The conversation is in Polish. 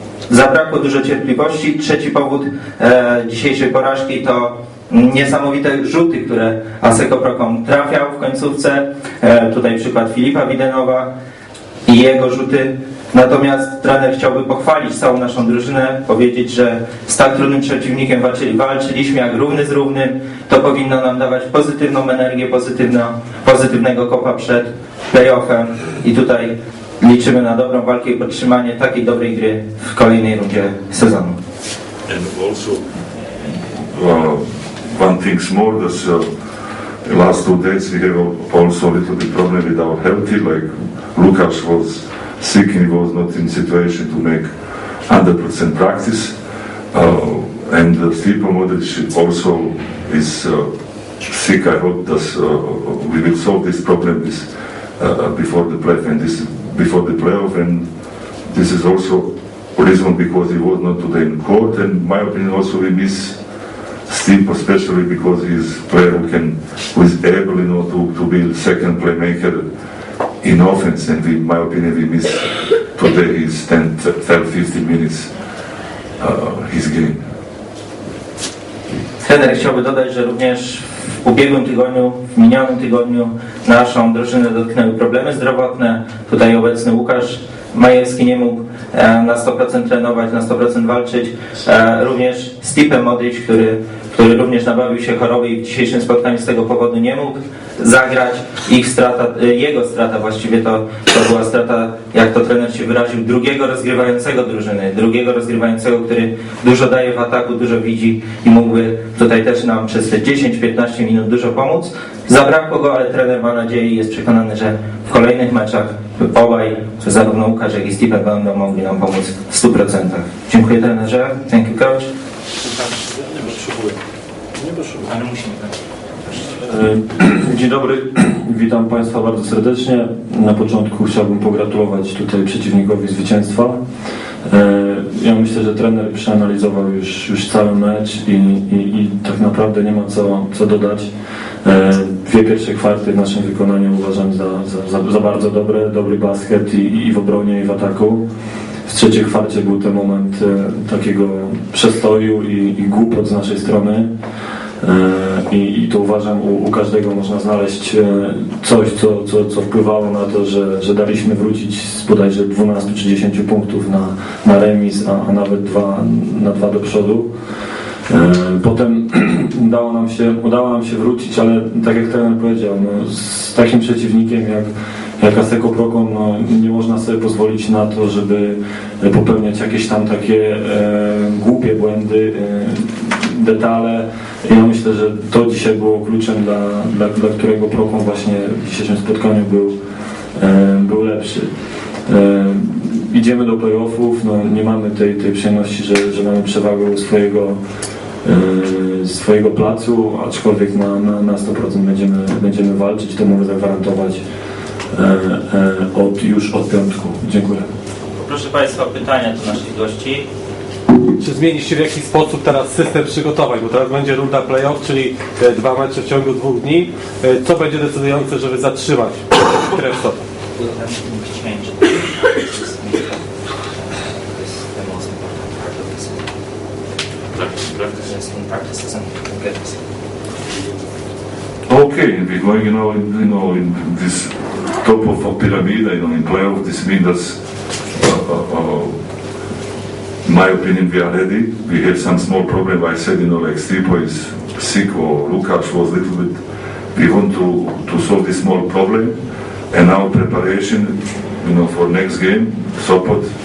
Zabrakło dużo cierpliwości. Trzeci powód e, dzisiejszej porażki to niesamowite rzuty, które Aseko Prokom trafiał w końcówce. E, tutaj przykład Filipa Widenowa i jego rzuty. Natomiast trener chciałby pochwalić całą naszą drużynę, powiedzieć, że z tak trudnym przeciwnikiem walczyli, walczyliśmy jak równy z równym. To powinno nam dawać pozytywną energię, pozytywno, pozytywnego kopa przed playoffem i tutaj liczymy na dobrą walkę i podtrzymanie takiej dobrej gry w kolejnej rundzie sezonu. And also, uh, one thing more, that uh, last two days we have also a little bit problem with our healthy, like Lukas was sick and he was not in situation to make 100% practice. Uh, and uh, Stipo Modric also is uh, sick. I hope that uh, we will solve this problem this, uh, before the play and this before the playoff. And this is also reason because he was not today in court. And my opinion also we miss Steve especially because he's player who can who is able you know to, to be second playmaker in offense. And in my opinion we miss today his 10, 12, 15 minutes uh, his game. Trener chciałby dodać, że również w ubiegłym tygodniu, w minionym tygodniu naszą drużynę dotknęły problemy zdrowotne. Tutaj obecny Łukasz Majewski nie mógł e, na 100% trenować, na 100% walczyć. E, Również Stipe Modric, który, który również nabawił się choroby i w dzisiejszym spotkaniu z tego powodu nie mógł zagrać. Ich strata, e, jego strata właściwie to, to była strata, jak to trener się wyraził, drugiego rozgrywającego drużyny, drugiego rozgrywającego, który dużo daje w ataku, dużo widzi i mógłby tutaj też nam przez te 10-15 minut dużo pomóc. Zabrakło go, ale trener ma nadzieję i jest przekonany, że w kolejnych meczach obaj, zarówno Łukasz, jak i Steven będą mogli nam pomóc w 100%. Dziękuję trenerze. Thank you coach. Nie potrzebuję. Nie potrzebuję. Ale musimy. E, Dzień dobry, witam Państwa bardzo serdecznie. Na początku chciałbym pogratulować tutaj przeciwnikowi zwycięstwa. E, Ja myślę, że trener przeanalizował już, już cały mecz i, i, i tak naprawdę nie ma co, co dodać. E, Dwie pierwsze kwarty w naszym wykonaniu uważam za, za, za, bardzo dobre, dobry basket i, i w obronie i w ataku. W trzeciej kwarcie był ten moment e, takiego przestoju i, i głupot z naszej strony. E, I, I tu uważam, u, u każdego można znaleźć e, coś, co, co, co wpływało na to, że, że daliśmy wrócić z bodajże 12 czy 10 punktów na, na remis, a, a nawet dwa, na dwa do przodu. E, Potem udało nam, się, udało nam się wrócić, ale tak jak trener powiedział, no, z takim przeciwnikiem jak, jak Aseko Prokon, no, nie można sobie pozwolić na to, żeby popełniać jakieś tam takie e, głupie błędy, e, detale. Ja myślę, że to dzisiaj było kluczem, dla, dla, dla którego Prokon właśnie w dzisiejszym spotkaniu był, był lepszy. Idziemy do playoffów, no, nie mamy tej, tej przyjemności, że, że mamy przewagę swojego, e, swojego placu, aczkolwiek na, na, na 100% będziemy, będziemy walczyć, to mogę zagwarantować e, e, od, już od piątku. Dziękuję. Proszę Państwa, pytania do naszych gości. Czy zmieni się w jakiś sposób teraz system przygotowań? Bo teraz będzie runda playoff, czyli e, dwa mecze w ciągu dwóch dni. E, Co będzie decydujące, żeby zatrzymać krew stop? Okay, we're going, you know, in, you know, in this top of a pyramid, you know, in playoff, this means that, uh, uh, uh, my opinion, we are ready. We have some small problem. I said, you know, like Stipo is sick or Lukasz was a little bit. We want to, to solve this small problem. And our preparation, you know, for next game, Sopot,